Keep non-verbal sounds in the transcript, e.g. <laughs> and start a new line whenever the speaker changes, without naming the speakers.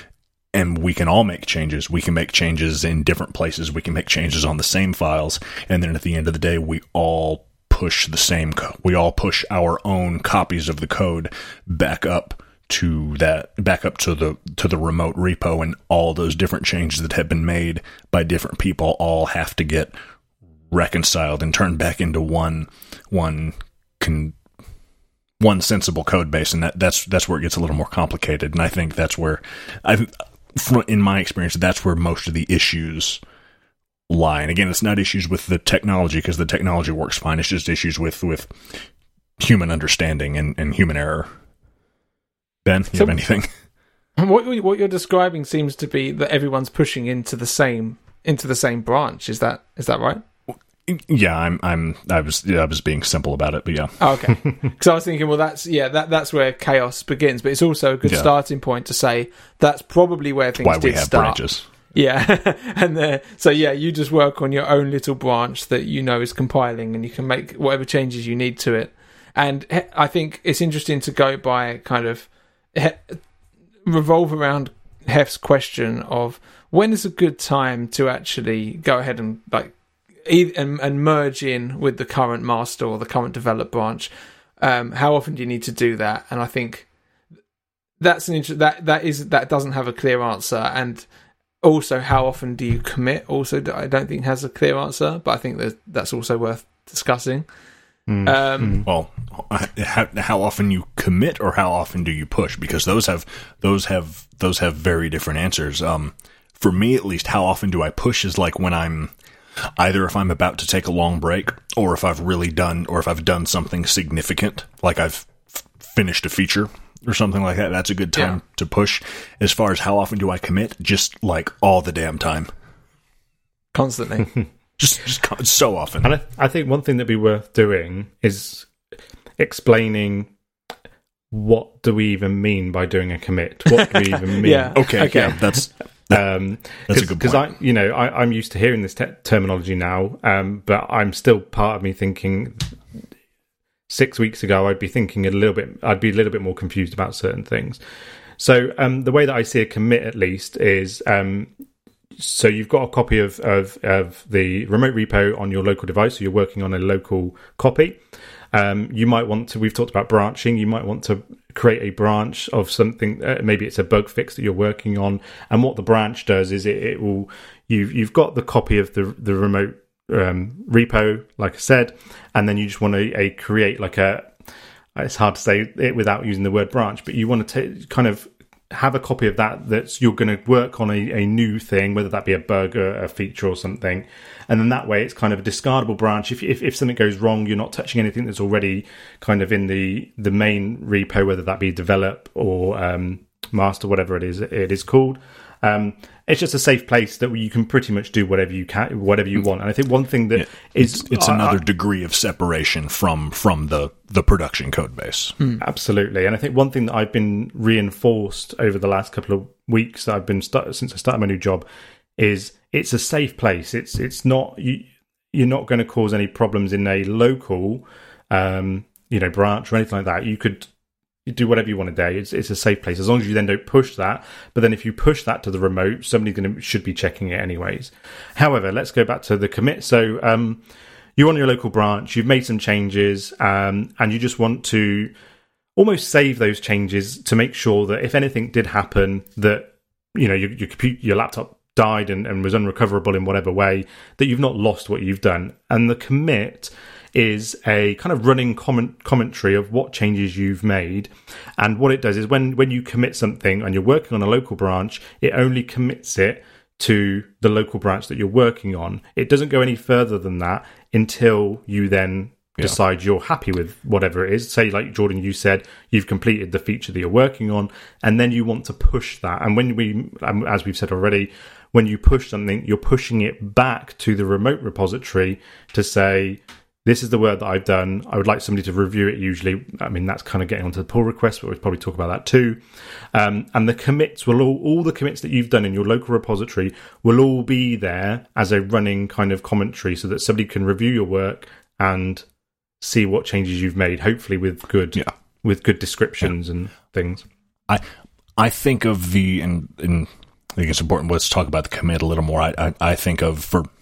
and we can all make changes. We can make changes in different places. We can make changes on the same files, and then at the end of the day, we all push the same. Co- we all push our own copies of the code back up to that back up to the to the remote repo, and all those different changes that have been made by different people all have to get reconciled and turned back into one one con, one sensible code base, and that, that's that's where it gets a little more complicated. And I think that's where I, from, in my experience, that's where most of the issues lie. And again, it's not issues with the technology because the technology works fine. It's just issues with with human understanding and, and human error. Ben, you
So-
have anything? <laughs> <laughs>
What what you're describing seems to be that everyone's pushing into the same into the same branch. Is that is that right?
Yeah, I'm I'm I was yeah, I was being simple about it, but yeah.
Oh, okay. <laughs> Because I was thinking, well, that's yeah, that that's where chaos begins. But it's also a good
Yeah.
starting point to say that's probably where things
Why we
did
have
start.
branches.
Yeah, <laughs> and there, so yeah, you just work on your own little branch that you know is compiling, and you can make whatever changes you need to it. And he- I think it's interesting to go by kind of he- revolve around Hef's question of when is a good time to actually go ahead and like and, and merge in with the current master or the current develop branch. Um, how often do you need to do that? And I think that's an inter- that that is that doesn't have a clear answer and also how often do you commit? Also, I don't think has a clear answer, but I think that that's also worth discussing.
Mm.
Um,
Well, how, how often you commit or how often do you push? Because those have those have those have very different answers. Um, for me, at least, how often do I push is like when I'm either if I'm about to take a long break or if I've really done or if I've done something significant, like I've f- finished a feature or something like that. That's a good time
Yeah.
to push. As far as how often do I commit, just like all the damn time,
constantly. <laughs>
just just co- so often.
And I, I think one thing that'd be worth doing is explaining what do we even mean by doing a commit? What do we even <laughs> mean?
Yeah.
Okay,
Okay.
yeah, that's <laughs>
Um,
That's a good
Because I, you know, I, I'm used to hearing this te- terminology now, um, but I'm still part of me thinking. Six weeks ago, I'd be thinking a little bit. I'd be a little bit more confused about certain things. So um, the way that I see a commit, at least, is um, so you've got a copy of, of of the remote repo on your local device. So you're working on a local copy. Um, you might want to. We've talked about branching. You might want to create a branch of something. Uh, maybe it's a bug fix that you're working on. And what the branch does is it, it will. You've you've got the copy of the the remote um, repo, like I said, and then you just want to a create like a. It's hard to say it without using the word branch, but you want to kind of have a copy of that that's you're going to work on a, a new thing, whether that be a bug or a feature or something, and then that way it's kind of a discardable branch. If, if if something goes wrong, you're not touching anything that's already kind of in the the main repo, whether that be develop or um, master, whatever it is it is called. Um, it's just a safe place that you can pretty much do whatever you can, whatever you want. And I think one thing that is
it's, it's
I-
another degree of separation from from the the production code base.
Absolutely, and I think one thing that I've been reinforced over the last couple of weeks that I've been start, since I started my new job is it's a safe place. It's it's not you, you're not going to cause any problems in a local, um, you know, branch or anything like that. You could do whatever you want today. It's it's a safe place as long as you then don't push that. But then if you push that to the remote, somebody's going to should be checking it anyways. However, let's go back to the commit. So. Um, you're on your local branch, you've made some changes, um, and you just want to almost save those changes to make sure that if anything did happen, that you know your your, computer, your laptop died and, and was unrecoverable in whatever way, that you've not lost what you've done. And the commit is a kind of running comment commentary of what changes you've made. And what it does is when when you commit something and you're working on a local branch, it only commits it to the local branch that you're working on. It doesn't go any further than that until you then decide you're happy with whatever it is. Say, like Jordan, you said you've completed the feature that you're working on, and then you want to push that. And when we, um, as we've said already, when you push something, you're pushing it back to the remote repository to say, this is the work that I've done. I would like somebody to review it. Usually, I mean that's kind of getting onto the pull request, but we'll probably talk about that too. Um, and the commits will all all the commits that you've done in your local repository will all be there as a running kind of commentary, so that somebody can review your work and see what changes you've made. Hopefully, with good
Yeah.
with good descriptions and things.
I I think of the and, and I think it's important. Let's talk about the commit a little more. I I, I think of for